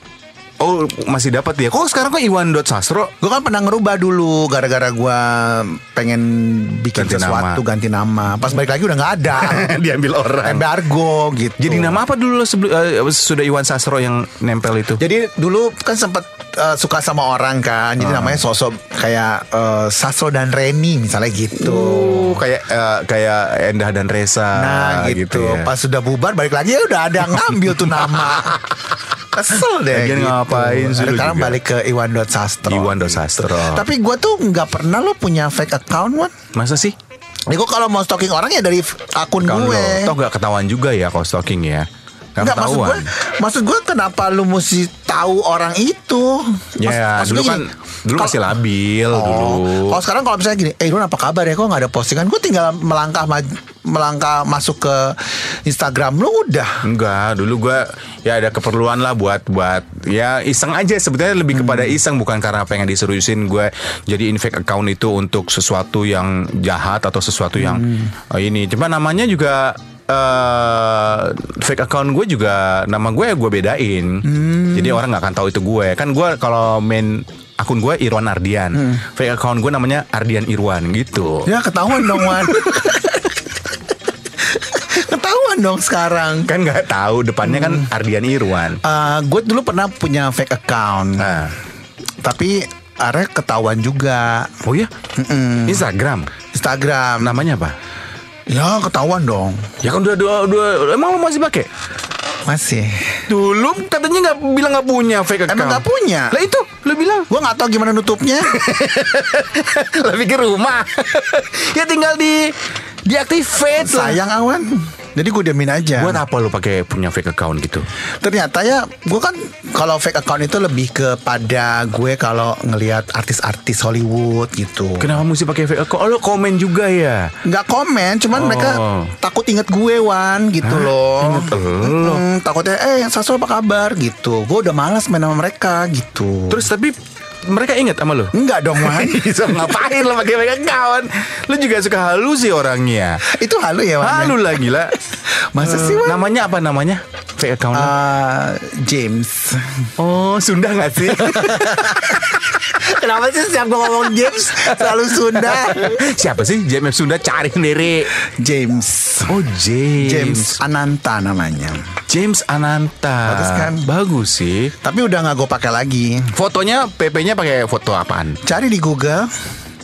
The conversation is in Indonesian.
Oh masih dapat ya? Kok sekarang kok Iwan dot Sastro? Gue kan pernah ngerubah dulu gara-gara gue pengen bikin Ganti sesuatu nama. ganti nama. Pas balik lagi udah nggak ada. Diambil orang. Oh. Embargo gitu. Jadi nama apa dulu lo sebelum eh, sudah Iwan Sastro yang nempel itu? Jadi dulu kan sempet eh, suka sama orang kan. Jadi Ah. namanya sosok kayak eh, Sastro dan Reni misalnya gitu. Oh, kayak eh, kayak Endah dan Resa Nah gitu. ya. Pas sudah bubar balik lagi ya udah ada yang ngambil tuh nama. Kesel deh. gitu. Lagian ngapain sih lu Sekarang juga? balik ke Iwan Dot Sastro. Iwan Dot Sastro. Tapi gue tuh nggak pernah lo punya fake account, Wan. Masa sih? Ya gue kalau mau stalking orang ya dari f- akun Kalau gue. toh gak ketahuan juga ya kalau stalking ya. Gak Enggak maksud gue, ketahuan. maksud gue kenapa lu mesti tahu orang itu? Maksud- Ya, maksud dulu gue kan gini, dulu kalau- masih labil Oh, dulu. Kalau sekarang kalau misalnya gini, eh Irwan apa kabar ya? Kok nggak ada postingan? Gue tinggal melangkah ma- melangkah masuk ke Instagram lu udah. Enggak, dulu gue ya ada keperluan lah buat buat ya iseng aja sebetulnya lebih Hmm. kepada iseng bukan karena pengen diseriusin gue jadi infect account itu untuk sesuatu yang jahat atau sesuatu yang Hmm. oh, ini. Cuma namanya juga eh fake account gue juga nama gue gue bedain. Hmm. Jadi orang nggak akan tahu itu gue. Kan gue kalau main akun gue Irwan Ardian, Hmm. fake account gue namanya Ardian Irwan gitu. Ya ketahuan dong Wan. ketahuan dong sekarang. Kan nggak tahu depannya kan Ardian Irwan. Eh, gue dulu pernah punya fake account, Nah. tapi akhirnya ketahuan juga Oh ya, Instagram. Instagram. Nah, Namanya apa? Ya ketahuan dong Ya kan dua dua dua. Emang lo masih pakai? Masih Dulu katanya nggak bilang nggak punya fake account. Emang nggak punya? Lah iya. itu lo bilang. Gue gak tahu gimana nutupnya lo pikir rumah. ya tinggal di diaktifate lah. Sayang awan Jadi gue diamin aja. Buat apa lu pakai punya fake account gitu? Ternyata ya gue kan kalau fake account itu lebih kepada gue kalau ngelihat artis-artis Hollywood gitu. Kenapa mesti pakai fake account? Oh, lu komen juga ya. nggak komen cuman Oh. mereka takut inget gue Wan gitu loh Inget lo. Mm, takutnya eh Sasso apa kabar gitu gue udah malas main sama mereka gitu Terus tapi mereka ingat sama lu? enggak dong Wan So, ngapain lo pakai fake account? Lu juga suka halu sih orangnya. itu halu ya Wan Halu lah gila. Masa Eh, sih, Wan? Namanya apa namanya? Fake account. Eh, James oh, Sunda gak sih? Kenapa sih setiap gue ngomong James Selalu Sunda Siapa sih? James Sunda cari sendiri. James Oh, James Ananta namanya James Ananta. Bagus kan? Bagus sih. Tapi udah nggak gue pakai lagi Fotonya PP-nya pakai foto apaan? Cari di Google